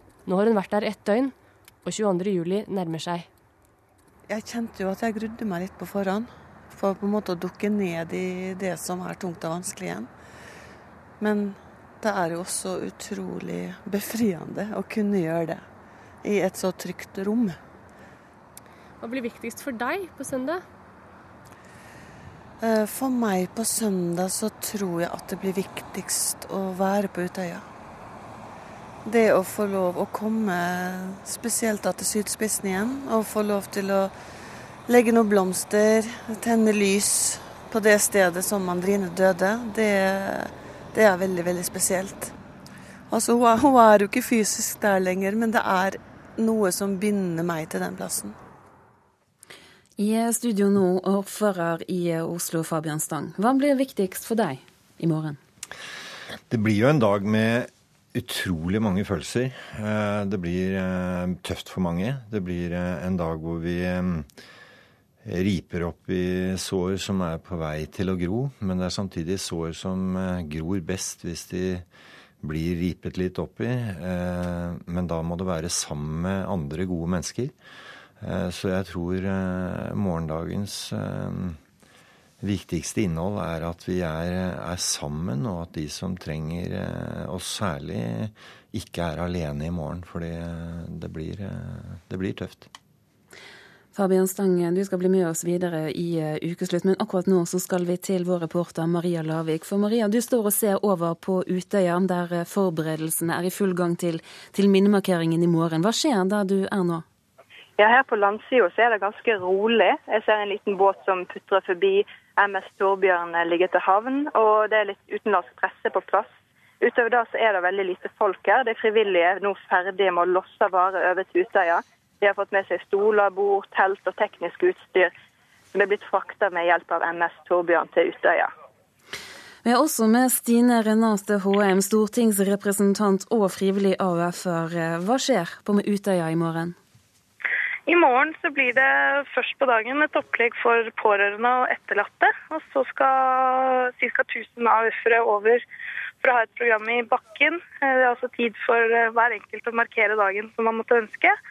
Nå har hun vært der ett døgn, og 22. juli nærmer seg. Jeg kjente jo at jeg grudde meg litt på forhånd, for på en måte å dukke ned i det som er tungt og vanskelig igjen. Men det er jo også utrolig befriende å kunne gjøre det i et så trygt rom. Hva blir viktigst for deg på søndag? Eh, for meg på søndag så tror jeg at det blir viktigst å være på Utøya. Det å få lov å komme spesielt til sydspissen igjen, og få lov til å legge noen blomster, tenne lys på det stedet som Andrine døde, det, det er veldig, veldig spesielt. Altså, hun er, hun er jo ikke fysisk der lenger, men det er noe som binder meg til den plassen. I studio nå, ordfører i Oslo, Fabian Stang. Hva blir viktigst for deg i morgen? Det blir jo en dag med utrolig mange følelser. Eh, det blir eh, tøft for mange. Det blir eh, en dag hvor vi riper opp i sår som er på vei til å gro. Men det er samtidig sår som eh, gror best hvis de blir ripet litt opp i. Eh, men da må det være sammen med andre gode mennesker. Eh, så jeg tror morgendagens viktigste innhold er at vi er, er, sammen, og at de som trenger oss særlig, ikke er alene i morgen. For det, blir, det blir tøft. Fabian Stange, du skal bli med oss videre i ukeslutt, men akkurat nå så skal vi til vår reporter Maria Lavik. For Maria, du står og ser over på Utøya, der forberedelsene er i full gang til, til minnemarkeringen i morgen. Hva skjer der du er nå? Ja, Her på landsida er det ganske rolig. Jeg ser en liten båt som putrer forbi. MS Torbjørn ligger til havn, og det er litt utenlandsk presse på plass. Utover det så er det veldig lite folk her. De frivillige er nå ferdige med å losse varer over til Utøya. De har fått med seg stoler, bord, telt og teknisk utstyr som er blitt frakta med hjelp av MS Torbjørn til Utøya. Vi er også med Stine Renate Håheim, stortingsrepresentant og frivillig AUF-er. Hva skjer på med Utøya i morgen? I morgen så blir det først på dagen et opplegg for pårørende og etterlatte. Og så skal ca. 1000 AUF-ere over for å ha et program i bakken. Det er altså tid for hver enkelt å markere dagen som man måtte ønske